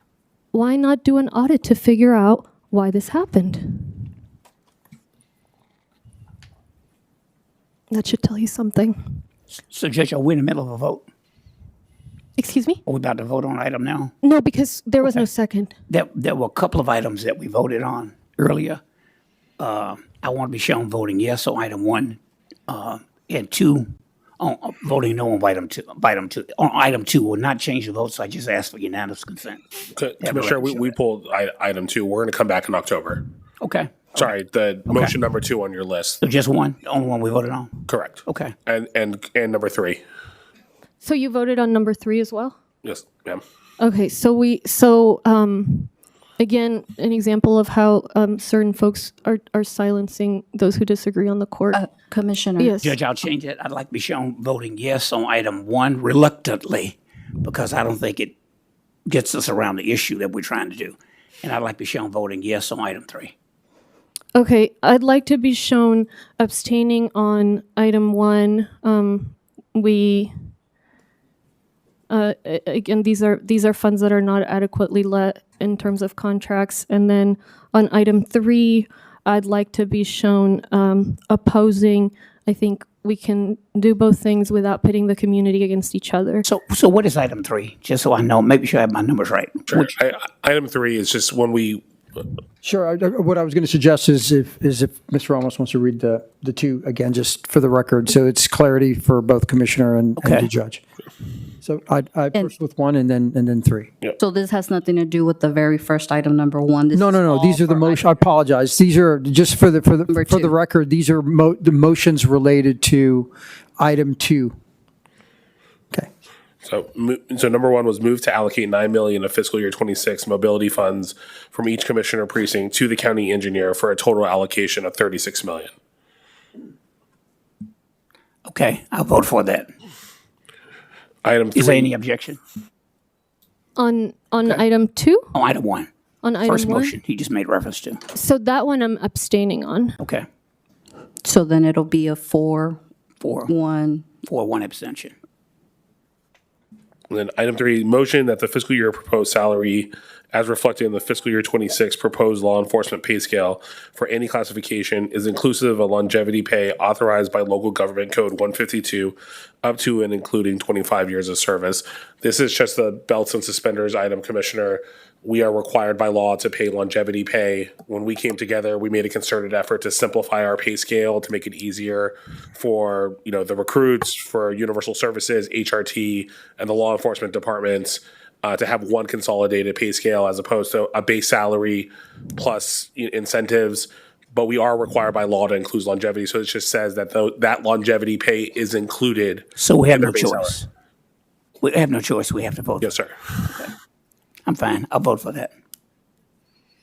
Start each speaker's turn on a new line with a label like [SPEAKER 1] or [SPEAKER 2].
[SPEAKER 1] why not do an audit to figure out why this happened? That should tell you something.
[SPEAKER 2] Suggestion, we're in the middle of a vote.
[SPEAKER 1] Excuse me?
[SPEAKER 2] Are we about to vote on an item now?
[SPEAKER 1] No, because there was no second.
[SPEAKER 2] There, there were a couple of items that we voted on earlier. Uh, I want to be shown voting yes on item one, uh, and two, on, uh, voting no on item two, item two. On item two will not change the vote, so I just ask for unanimous consent.
[SPEAKER 3] Co- Commissioner, we, we pulled i- item two. We're going to come back in October.
[SPEAKER 2] Okay,
[SPEAKER 3] Sorry, the motion number two on your list.
[SPEAKER 2] so just one, the only one we voted on?
[SPEAKER 3] Correct.
[SPEAKER 2] Okay.
[SPEAKER 3] And and and number three.
[SPEAKER 1] So you voted on number three as well?
[SPEAKER 3] Yes, ma'am.
[SPEAKER 1] Okay, so we, so, um, again, an example of how, um, certain folks are, are silencing those who disagree on the court.
[SPEAKER 4] Uh, Commissioner.
[SPEAKER 1] Yes.
[SPEAKER 2] Judge, I'll change it. I'd like to be shown voting yes on item one reluctantly, because I don't think it gets us around the issue that we're trying to do. And I'd like to be shown voting yes on item three.
[SPEAKER 1] Okay, I'd like to be shown abstaining on item one. Um, we, uh, a- again, these are, these are funds that are not adequately let in terms of contracts. And then on item three, I'd like to be shown, um, opposing. I think we can do both things without pitting the community against each other.
[SPEAKER 2] So, so what is item three? Just so I know, make sure I have my numbers right. Which-
[SPEAKER 3] I, I- item three is just when we
[SPEAKER 5] Sure. I- I- What I was going to suggest is if, is if Ms. Ramos wants to read the, the two again, just for the record, so it's clarity for both commissioner and and
[SPEAKER 2] Okay.
[SPEAKER 5] the judge. So I, I first with one and then, and then three.
[SPEAKER 4] So this has nothing to do with the very first item, number one.
[SPEAKER 5] No, no, no, these are the motion, I apologize. These are, just for the, for the, for
[SPEAKER 4] two.
[SPEAKER 5] the record, these are mo, the motions related to item two. Okay.
[SPEAKER 3] so mo- so number one was moved to allocate nine million of fiscal year twenty six mobility funds from each commissioner precinct to the county engineer for a total allocation of thirty six million.
[SPEAKER 2] Okay, I'll vote for that.
[SPEAKER 3] Item
[SPEAKER 2] Is there
[SPEAKER 3] three,
[SPEAKER 2] any objection?
[SPEAKER 1] On, on item two,
[SPEAKER 2] On item one,
[SPEAKER 1] on item
[SPEAKER 2] first
[SPEAKER 1] one.
[SPEAKER 2] motion he just made reference to.
[SPEAKER 1] So that one I'm abstaining on.
[SPEAKER 2] Okay,
[SPEAKER 4] So then it'll be a four,
[SPEAKER 2] four,
[SPEAKER 4] one.
[SPEAKER 2] four, one abstention.
[SPEAKER 3] and then item three, motion that the fiscal year proposed salary as reflected in the fiscal year twenty six proposed law enforcement pay scale for any classification is inclusive of longevity pay authorized by local government code one fifty two up to and including twenty five years of service. This is just the belts and suspenders item, Commissioner. we are required by law to pay longevity pay. When we came together, we made a concerted effort to simplify our pay scale to make it easier for, you know, the recruits, for universal services, HRT, and the law enforcement departments uh, to have one consolidated pay scale as opposed to a base salary plus i- incentives. But we are required by law to include longevity. So it just says that tho- that longevity pay is included.
[SPEAKER 2] So we have no
[SPEAKER 3] Their base salary.
[SPEAKER 2] choice. We have no choice. We have to vote.
[SPEAKER 3] Yes, sir.
[SPEAKER 2] I'm fine. I'll vote for that.